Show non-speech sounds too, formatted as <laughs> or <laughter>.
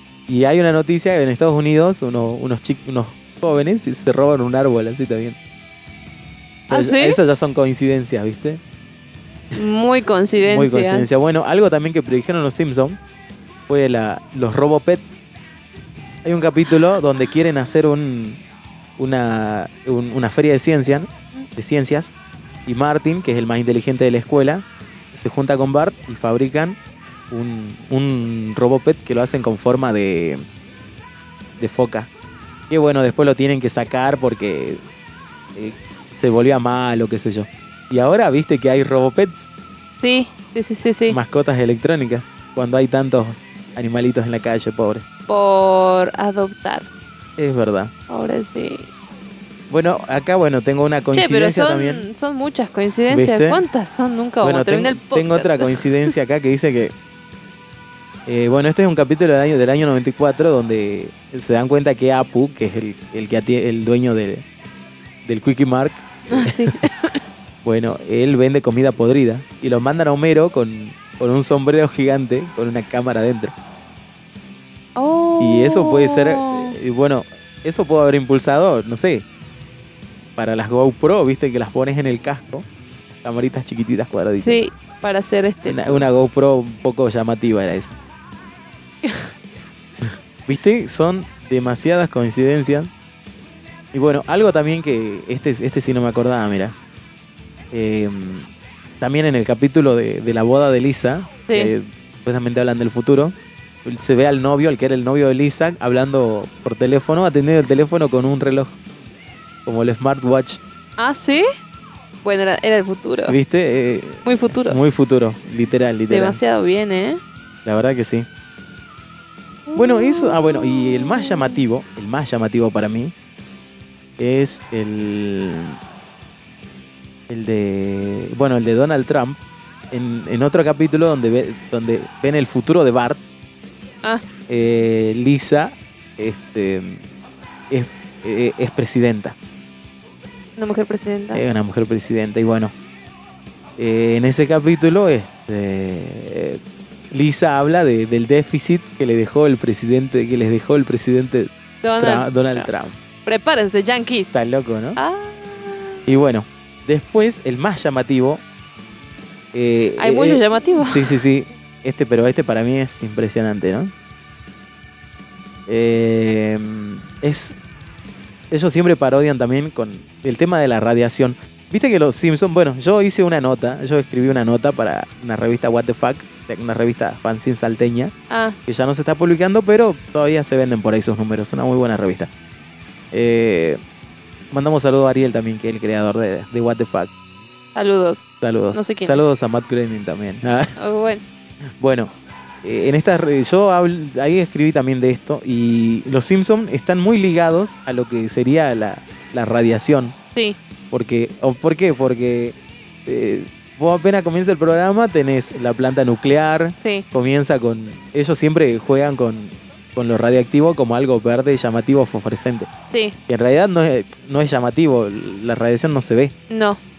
Y hay una noticia que en Estados Unidos uno- unos, chicos, unos jóvenes se roban un árbol, así también. ¿Ah, Eso- sí? Eso ya son coincidencias, ¿viste? Muy coincidencia. Muy coincidencia. Bueno, algo también que predijeron los Simpsons fue la, los Robopets. Hay un capítulo donde quieren hacer un, una, un- una feria de, ciencia, de ciencias y Martin, que es el más inteligente de la escuela, se junta con Bart y fabrican un, un Robopet que lo hacen con forma de, de foca. Que bueno, después lo tienen que sacar porque eh, se volvía malo, qué sé yo. Y ahora viste que hay Robopets Sí, sí, sí, sí. sí. mascotas electrónicas cuando hay tantos animalitos en la calle, pobre. Por adoptar. Es verdad. Ahora sí. Bueno, acá bueno, tengo una Che, pero coincidencia son, también. son muchas coincidencias. ¿Viste? ¿Cuántas son? Nunca vamos Bueno, a terminar tengo, el tengo podcast. otra <laughs> coincidencia acá que dice que eh, bueno, este es un capítulo del año, del año 94 donde se dan cuenta que Apu, que es el, el que atie- el dueño de- del Quickie Mark, Ah, sí. bueno, él vende comida podrida y lo mandan a Homero con, con un sombrero gigante con una cámara adentro. Ah, Y eso puede ser, Oh. eh, bueno, eso puede haber impulsado, no sé, para las GoPro, viste que las pones en el casco, camaritas chiquititas cuadraditas. Sí, para hacer este. Una, una GoPro un poco llamativa era esa. <laughs> viste, son demasiadas coincidencias. Y bueno, algo también que este, este sí no me acordaba, mira. Eh, también en el capítulo de, de la boda de Lisa, Sí. que supuestamente hablan del futuro, se ve al novio, al que era el novio de Lisa, hablando por teléfono, atendiendo el teléfono con un reloj, como el smartwatch. Ah, sí. Bueno, era, era el futuro. ¿Viste? Eh, Muy futuro. muy futuro, literal, literal. Demasiado bien, ¿eh? La verdad que sí. Bueno, eso. Ah, bueno, y el más llamativo, el más llamativo para mí, es el. El de. Bueno, el de Donald Trump. En, en otro capítulo donde, ve- donde ven el futuro de Bart. Ah. eh, Lisa este, es, eh, es presidenta. Una mujer presidenta. Es una mujer presidenta. Y bueno, eh, en ese capítulo, este, eh, Lisa habla de- del déficit que le dejó el presidente, que les dejó el presidente Tra- Donald, Donald Trump. Trump. Prepárense, Yankees. Está loco, ¿no? Ah, Y bueno, después, el más llamativo. eh, hay eh, muchos eh, llamativos. Sí, sí, sí. Este, pero este para mí es impresionante, ¿no? Eh, es. Ellos siempre parodian también con el tema de la radiación. Viste que los Simpsons, bueno, yo hice una nota, yo escribí una nota para una revista What the Fuck, una revista fanzine salteña, Ah, que ya no se está publicando, pero todavía se venden por ahí sus números. Una muy buena revista. Eh, mandamos saludo a Ariel también, que es el creador de, de What the Fuck. saludos. Saludos. No sé quién. Saludos a Matt Groening también. <laughs> Ah, Oh, bueno. Bueno, eh, en esta re- yo habl- ahí escribí también de esto y los Simpsons están muy ligados a lo que sería la, la radiación. Sí, Porque, o ¿Por qué? Porque eh, vos apenas comienza el programa tenés la planta nuclear, sí. comienza con... Ellos siempre juegan con con lo radiactivo como algo verde llamativo fosforescente. Sí, Y en realidad no es, no es llamativo, la radiación no se ve. no.